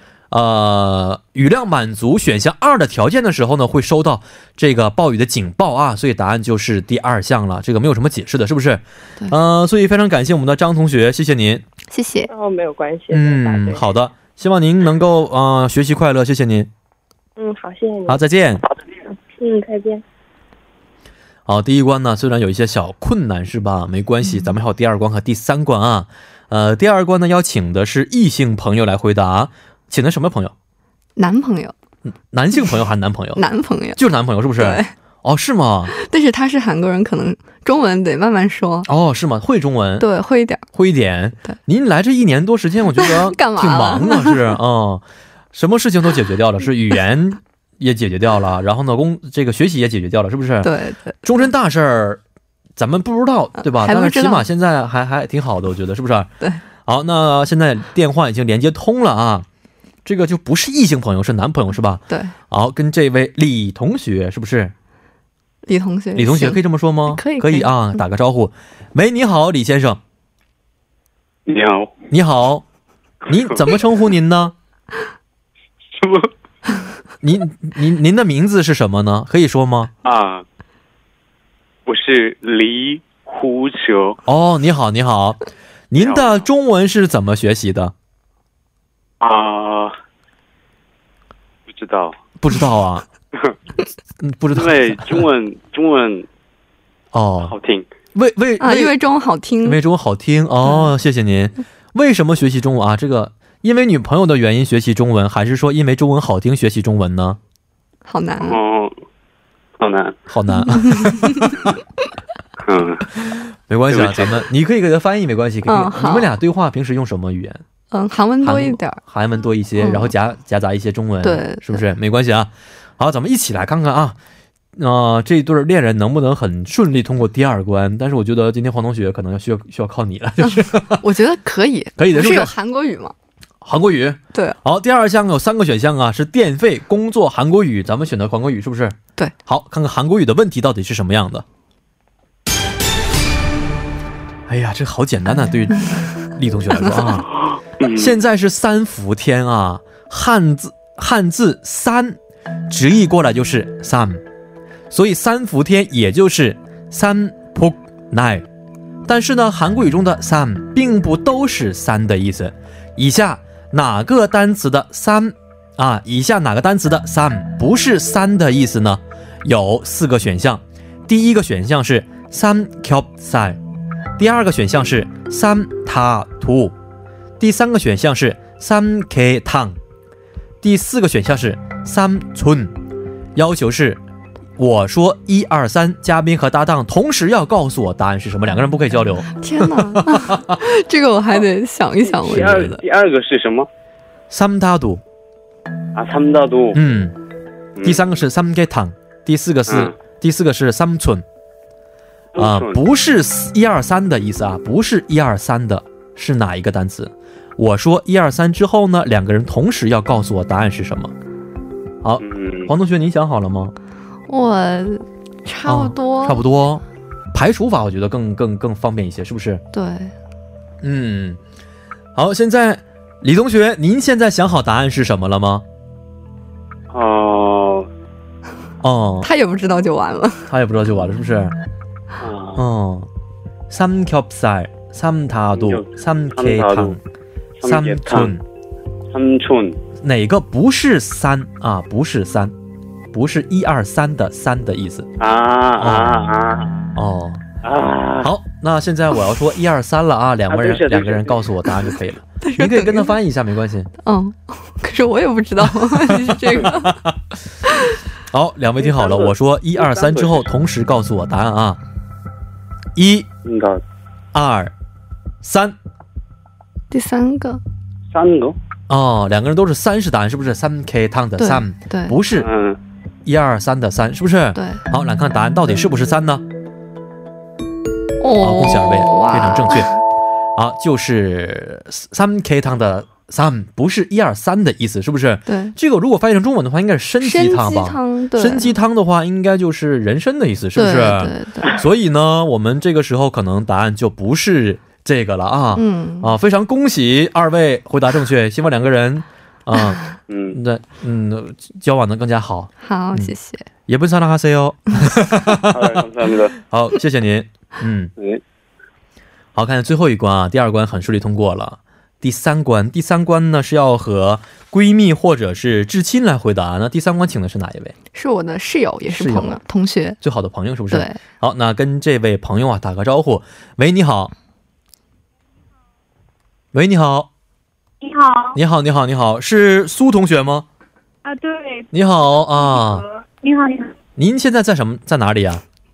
呃雨量满足选项二的条件的时候呢，会收到这个暴雨的警报啊，所以答案就是第二项了，这个没有什么解释的，是不是对？呃，所以非常感谢我们的张同学，谢谢您。谢谢，哦，没有关系，答对嗯，好的，希望您能够呃学习快乐，谢谢您。嗯，好，谢谢你，好，再见。嗯，再见。好，第一关呢，虽然有一些小困难是吧？没关嗯系，咱们还有第二关和第三关啊。呃，第二关呢，邀请的是异性朋友来回答，请的什么朋友？男朋友，男性朋友还是男朋 友？男朋友，就是男朋友是不是嗯对？哦，是吗？但是他是韩国人，可能中文得慢慢说，哦，是吗？会中文，对，会一点儿。会一点对。您来这一年多时间，我觉得 干嘛挺忙 的，是嗯，什么事情都解决掉了，是语言也解决掉了，然后呢，工这个学习也解决掉了，是不是？对对，终身大事儿，咱们不知道，对吧？呃还不但知道是起码现在还还挺好的，我觉得是不是？对。好，那现在电话已经连接通了啊，这个就不是异性朋友，是男朋友是吧？对，好，跟这位李同学是不是？李同学，李同学行可以这么说吗？可以嗯可以可以啊，打个招呼。喂，你好，李先生，你好， 你好，您怎么称呼您呢？ 什么您您您的名字是什么呢？可以说吗？啊？我是黎胡哲哦，你好，你好，您你好的中文是怎么学习的？啊，不知道，不知道 啊，嗯，不知道因。为中文中文哦，好听，为为啊，因为嗯中文好听因，为中文好听哦，谢谢您。为什么学习中文啊？这个因为女朋友的原因学习中文，还是说因为中文好听学习中文呢？好难啊。哦，好难，好难，啊 嗯，没关系对啊，不起咱们你可以给他翻译，没关系。可以嗯好你们俩对话平时用什么语言？嗯，韩文多一点儿。韩文多一些，嗯然后夹夹杂一些中文，对是不是？没关系啊。好，咱们一起来看看啊，呃，这对恋人能不能很顺利通过第二关？但是我觉得今天黄同学可能要需要需要靠你了， 就是我觉得可以，可以的是不是不是有韩国语吗？韩国语。对，好，第二项有三个选项啊，是电费、工作、韩国语，咱们选择韩国语是不是？对。好，看看韩国语的问题到底是什么样的。哎呀，这好简单呐、对于李同学来说啊。嗯现在是三伏天啊，汉字汉字三，直译过来就是三，所以三伏天也就是三扑奈。但是呢，韩国语中的三并不都是三的意思。以下哪个单词的三啊？以下哪个单词的三不是三的意思呢？有四个选项，第一个选项是三 겹赛，第二个选项是三塔图。第三个选项是三 K 烫，第四个选项是三寸，要求是我说一二三，嘉宾和搭档同时要告诉我答案是什么，两个人不可以交流。天哪， 这个我还得想一想。我第觉二得第二个是什么？三大度，啊，他们大 음.都，嗯，嗯第三个是三 K 烫，第四个是、嗯第四个是三寸都啊、顺不是一二三的意思啊，不是一二三的，是哪一个单词？我说一二三之后呢，两个人同时要告诉我答案是什么。嗯，黄同学，您想好了吗？啊我差不多，哦差不多。排除法我觉得更更更方便一些，是不是？对，嗯，好，现在李同学，您现在想好答案是什么了吗？哦哦，他也不知道就 完了。他也不知道就完了，是不是？啊，嗯，삼겹살삼다도 삼겹삼케-탕삼다도삼 삼 개 촌 탕 他们村哪个不是三啊？不是三，不是一二三的三的意思啊 아,啊哦。啊啊，好，那现在我要说一二三了啊，两个人、啊对不起对不起两个人告诉我答案就可以了。但是您可以跟他可能翻译一下，没关 系。嗯，可是我也不知道 是这个。好，两位听好了，第三个我说一二三之后，同时告诉我答案啊！一应该二三 第三个，三个，哦，两个人都是三是答案，是不是？三 K 汤的对三，对不是嗯，一二三的三，是不是？对，好，来看答案到底是不是三呢？好，哦，恭喜二位，哇非常正确。好，就是三 K 汤的三，不是一二三的意思，是不是？对，这个如果翻译成中文的话，应该是参参鸡汤鸡吧？汤，对，参鸡汤的话，应该就是人参的意思，是不是？对对对，所以呢，我们这个时候可能答案就不是这个了啊。嗯，啊，非常恭喜二位回答正确，希望两个人啊，嗯那嗯交往的更加好。好，嗯谢谢。也不是拉哈塞哟。好的感谢你的好，谢谢您。嗯，嗯好看最后一关啊，第二关很顺利通过了。第三关，第三关呢是要和闺蜜或者是至亲来回答。那第三关请的是哪一位？是我的室友，也是室友朋友、同学。最好的朋友是不是？对，好，那跟这位朋友啊打个招呼。喂，你好。喂，你好，你好你好，你好，你好，是苏同学吗？啊，对，你好啊，你好，你好，您现在在什么，在哪里呀、